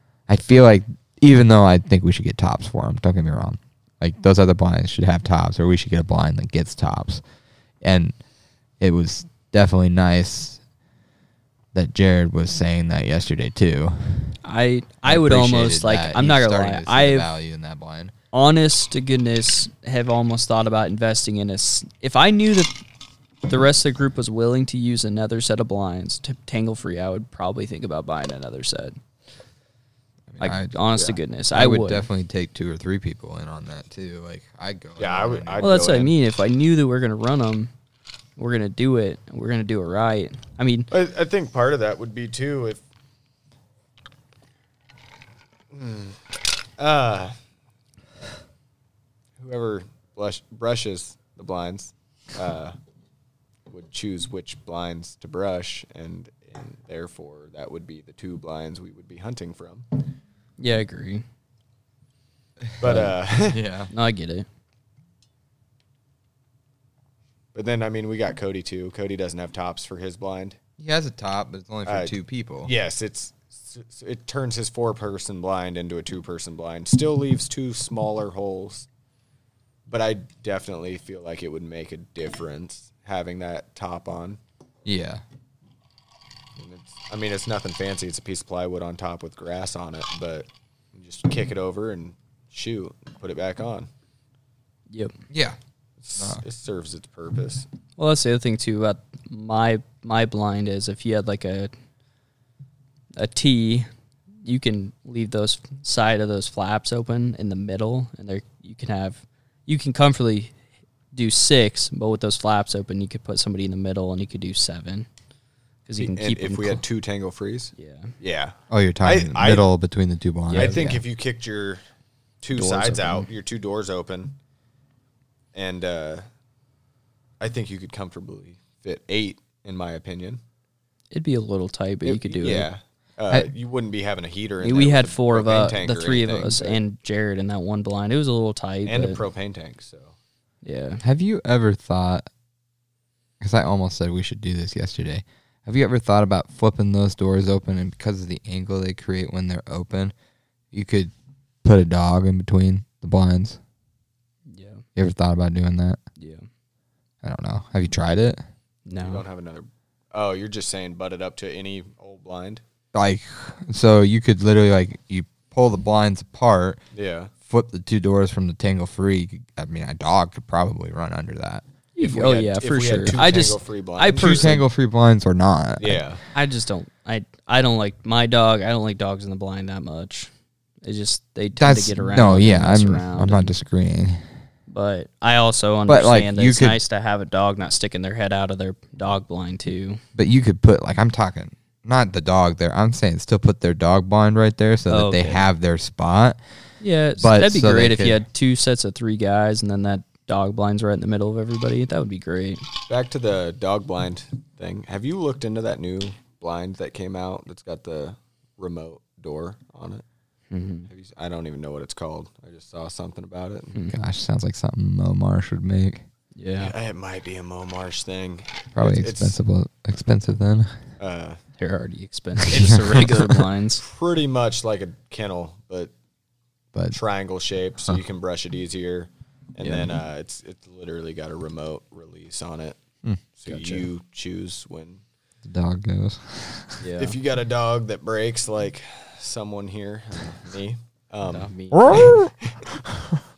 I feel like even though I think we should get tops for them, don't get me wrong. Like those other blinds should have tops, or we should get a blind that gets tops. And it was definitely nice that Jared was saying that yesterday too. I I would appreciated almost like that. I'm He's not gonna starting lie. to see the I value in that blind. honest to goodness have almost thought about investing in a. s- If I knew that the rest of the group was willing to use another set of blinds to tangle free, I would probably think about buying another set. Like I'd- honest to yeah. goodness, I, I, would, definitely take two or three people in on that too. Like I'd go. in Yeah, I on would- it. I'd Well, that's go what I in. mean. If I knew that we are gonna run them, we're gonna do it. and We're gonna do it right. I mean, I, I think part of that would be too if. Hmm. Uh, whoever blush, brushes the blinds uh, would choose which blinds to brush, and, and therefore that would be the two blinds we would be hunting from. yeah, I agree. But uh, yeah. No, I get it. but then I mean we got Cody too. Cody doesn't have tops for his blind. He has a top, but it's only for Uh, two people. Yes, it's s- s- it turns his four person blind into a two person blind. Still leaves two smaller holes, but I definitely feel like it would make a difference having that top on. Yeah. And it's, I mean, it's nothing fancy. It's a piece of plywood on top with grass on it, but you just kick it over and shoot, and put it back on. Yep. Yeah. It's, Ah. It serves its purpose. Well, that's the other thing too about my my blind is if you had like a a T, you can leave those side of those flaps open in the middle, and there you can have you can comfortably do six, but with those flaps open, you could put somebody in the middle, and you could do seven because you can And keep if them we cl- had two tango frees, yeah. yeah. Oh, you're talking I- I- middle between the two blinds. I think if you kicked your two sides out, your two doors open, and uh, I think you could comfortably fit eight, in my opinion. It'd be a little tight, but you could do it. yeah. Uh, I- you wouldn't be having a heater. I In mean, there we with had a four of propane uh, tank the or three of anything, us so- and Jared in that one blind. It was a little tight, and a but propane tank. So yeah. Have you ever thought? Because I almost said we should do this yesterday. Have you ever thought about flipping those doors open and because of the angle they create when they're open, you could put a dog in between the blinds? Yeah, You ever thought about doing that? yeah. I don't know. Have you tried it? you No, don't have another. Oh, you're just saying butt it up to any old blind. Like, so you could literally like you pull the blinds apart, Oh, Yeah. flip the two doors from the tangle free. you could- I mean, a dog could probably run under that. You- If we oh had- yeah, if for we had sure. two I just, tangle-free I blinds. Two personally, tangle free blinds or not? Yeah. I just don't. I I don't like my dog. I don't like dogs in the blind that much. It's just they tend That's to get around. no, and yeah. mess I'm around I'm not and- disagreeing. But I also But, understand like, that you it's could- nice to have a dog not sticking their head out of their dog blind too. But you could put like I'm talking not the dog there. I'm saying still put their dog blind right there so Oh, that okay. they have their spot. Yeah, it's- But that'd be so they great if could- you had two sets of three guys and then that dog blind's right in the middle of everybody. That would be great. Back to the dog blind thing. Have you looked into that new blind that came out that's got the remote door on it? Mm-hmm. Have you, s- I don't even know what it's called. I just saw something about it. Gosh, sounds like something Mo Marsh would make. Yeah, It might be a Mo Marsh thing. Probably It's- it's- expensive expensive then. Uh, they're already expensive. Just the regular blinds. pretty much like a kennel, but But triangle shaped, so you can brush it easier. And then uh, it's it's literally got a remote release on it, Hmm. so you choose when. the dog goes. Yeah. If you got a dog that breaks, like someone here, uh, me, um, Not me.